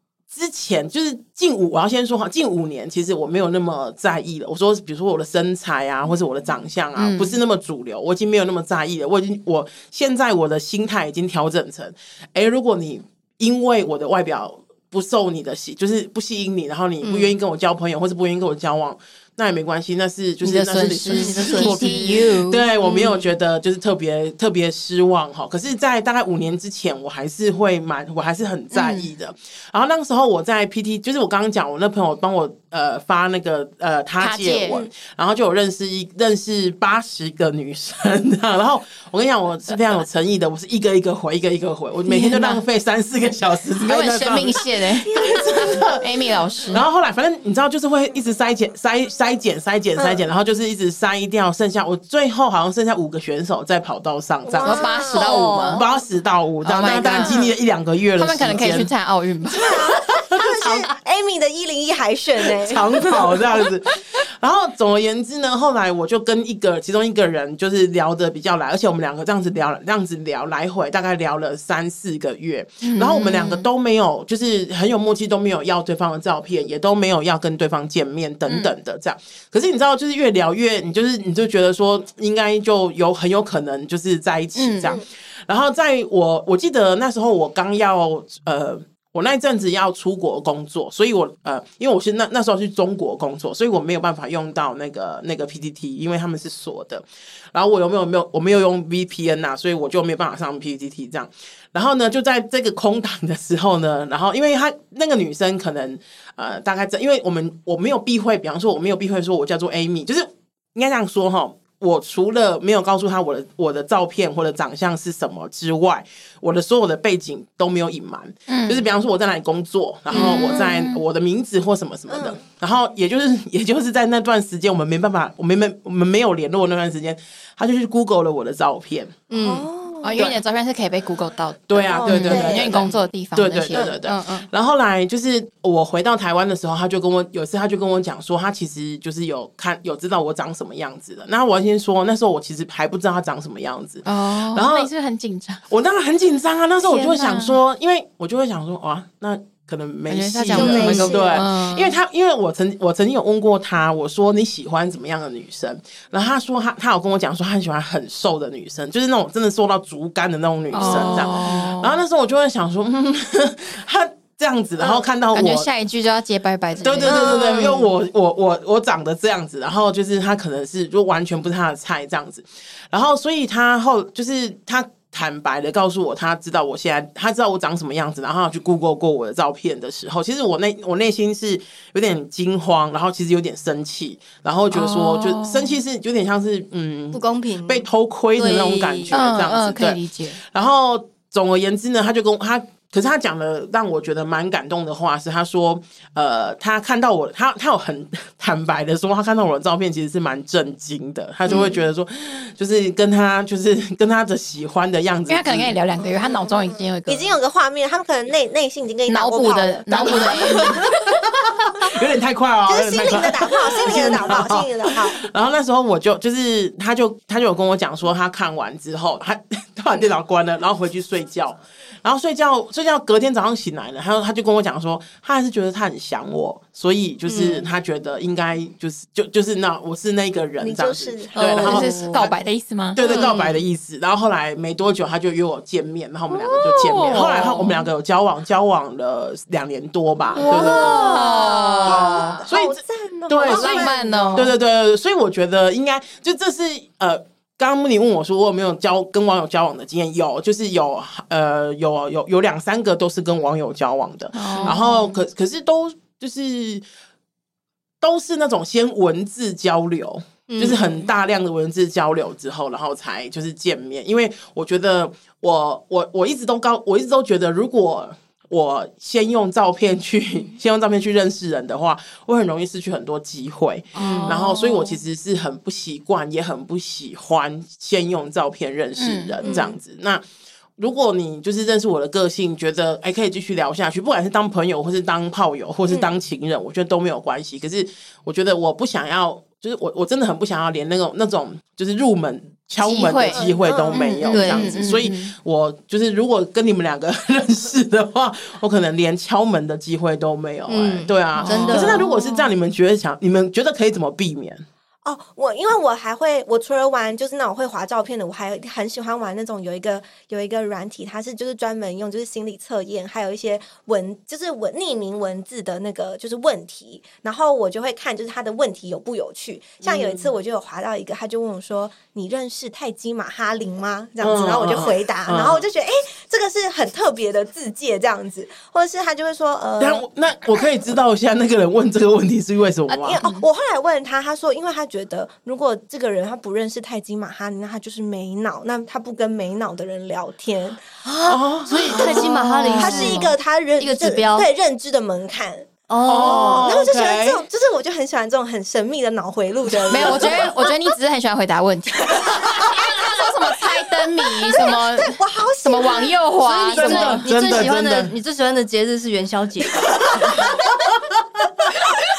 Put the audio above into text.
之前就是近五，我要先说哈，近五年其实我没有那么在意了。我说，比如说我的身材啊，或者我的长相啊，嗯不是那么主流，我已经没有那么在意了。我已经，我现在我的心态已经调整成，诶，如果你因为我的外表不受你的吸，就是不吸引你，然后你不愿嗯意跟我交朋友，或者不愿意跟我交往，那也没关系，那是就是你的那是损你损失，你的失损我失比，you 对我没嗯有觉得就是特别、特别失望哈。可是，在大概五年之前，我还是会蛮，我还是很在意的。然后那个时候我在 PT，就是我刚刚讲，我那朋友帮我呃发那个呃他他借借我，然后就有认识一认识八十个女生，然后我跟你讲，我是非常有诚意的，我是一个一个回，一个一个回，我每天就天哪浪费三四个小 时你在根本那生上面命。线哎，Amy 老师，然后后来，反正你知道，就是会一直筛减、筛筛减、筛减、筛嗯减，然后就是一直筛掉，剩下我最后好像剩下五个选手在跑道上这样我哇子，八十到五吗？八十到五这样， Oh my 那 god 当然经历了一两个月了，他们可能可以去。参奥运吧？ Amy 的一零一海选欸 呢、长跑这样子。然后总而言之呢，后来我就跟一个其中一个人就是聊得比较来，而且我们两个这样子聊，这样子聊来回大概聊了三四个月，然后我们两个都没有就是很有默契，都没有要对方的照片，也都没有要跟对方见面等等的这样。可是你知道，就是越聊越你就是你就觉得说应该就有很有可能就是在一起这样。然后在我我记得那时候我刚要呃。我那一阵子要出国工作，所以我呃，因为我是那那时候去中国工作，所以我没有办法用到那个那个 PPT，因为他们是锁的。然后我有没有没有我没有用 VPN 呐、啊所以我就没有办法上 PPT 这样。然后呢，就在这个空档的时候呢，然后因为她那个女生可能呃，大概在，因为我们我没有避讳，比方说我没有避讳说我叫做 Amy，就是应该这样说哈。我除了没有告诉她我的我的照片或者长相是什么之外，我的所有的背景都没有隐瞒，嗯就是比方说我在哪里工作，然后我在我的名字或什么什么的，嗯然后也就是 也就是在那段时间，我们没办法，我们没我们没有联络那段时间，他就去 Google 了我的照片，嗯，哦，哦，因为你的照片是可以被 Google 到的，对啊，哦对对对对，因为你工作的地方对那对些，对对对嗯嗯，然后后来就是我回到台湾的时候，他就跟我有一次他就跟我讲说，他其实就是有看有知道我长什么样子的。那我先说，那时候我其实还不知道他长什么样 子，哦，然后那你是不是很紧张？我当然很紧张啊。那时候我就会天哪想说，因为我就会想说，哇，那可能没感觉戏他讲了不出对口不对？嗯因为他因为我曾我曾经有问过他，我说你喜欢怎么样的女生？然后他说他他有跟我讲说他很喜欢很瘦的女生，就是那种真的瘦到竹竿的那种女生这样。哦然后那时候我就会想说，嗯， 他这样子，然后看到我，感觉下一句就要接拜拜之类对的，对对对对，嗯因为我我我我长得这样子，然后就是他可能是就完全不是他的菜这样子，然后所以他后就是他。坦白的告诉我，他知道我现在，他知道我长什么样子，然后他去 Google 过我的照片的时候，其实我内我内心是有点惊慌，然后其实有点生气，然后觉得说，哦就生气是有点像是嗯不公平，被偷窥的那种感觉，嗯这样子嗯，可对以理解，然后总而言之呢，他就跟我他，可是他讲了让我觉得蛮感动的话是，他说，呃，他看到我，他他有很坦白的说，他看到我的照片其实是蛮震惊的，他就会觉得说，就是跟他就是跟他的喜欢的样子，嗯因为他可能跟你聊两个月，他脑中已经有一个已经有个画面，他们可能内内心已经跟你打脑过补炮的了，脑补的 有点太快哦，就有是点心太快灵的打炮，心灵的打炮，心灵的打炮。然后那时候我就就是，他就他就有跟我讲说，他看完之后，他 他把电脑关了，然后回去睡觉，然后睡觉睡觉，隔天早上醒来了，他他就跟我讲说，他还是觉得他很想我，所以就是嗯他觉得应该就是、就就是那我是那个人你这样就是子，哦对，然后这是告白的意思吗？对对告白的意思。然后后来没多久，他就约我见面，然后我们两个就见面。哦后来他我们两个有交往，交往了两年多吧，对对对。哇，所以好这赞哦，对好好浪漫哦，对对对，所以我觉得应该就这是呃，刚刚你问我说我有没有交跟网友交往的经验，有，就是有呃有有有两三个都是跟网友交往的，哦，然后可可是都就是都是那种先文字交流，嗯嗯就是很大量的文字交流之后，然后才就是见面。因为我觉得我我我一直都高，我一直都觉得，如果我先用照片去 先用照片去认识人的话，我很容易失去很多机会。哦然后，所以我其实是很不习惯，也很不喜欢先用照片认识人这样子。嗯那如果你就是认识我的个性，觉得哎可以继续聊下去，不管是当朋友，或是当炮友，或是当情人，我觉得都没有关系。可是我觉得我不想要，就是我我真的很不想要连那种那种就是入门敲门的机会都没有嗯嗯这样子，嗯嗯所以我就是如果跟你们两个认识的话， 我可能连敲门的机会都没有、哎、嗯对啊，真的可是那如果是这样，你们觉得想，你们觉得可以怎么避免？哦，我因为我还会，我除了玩就是那种会滑照片的，我还很喜欢玩那种有一个有一个软体，它是就是专门用就是心理测验，还有一些文就是文匿名文字的那个就是问题，然后我就会看就是它的问题有不有趣。像有一嗯次我就有滑到一个，他就问我说：“你认识泰姬玛哈林吗？”这样子，嗯然后我就回答，嗯嗯然后我就觉得哎、诶这个是很特别的字界这样子，或者是他就会说呃，但我那我可以知道一下那个人问这个问题是为什么因为吗？哦，我后来问他，他说，因为他觉得如果这个人他不认识泰姬玛哈尼，那他就是没脑，那他不跟没脑的人聊天，哦，所以泰姬玛哈林，哦他是一个他认一个指标对认知的门槛。哦哦，然后我就喜欢 OK 这种，就是我就很喜欢这种很神秘的脑回路的 人。没有，我觉得我觉得你只是很喜欢回答问题，因为他说什么猜灯谜，什么 我好喜什么往右滑，所以什你真的么最你最喜欢真的真的的你最喜欢的节日是元宵节吧，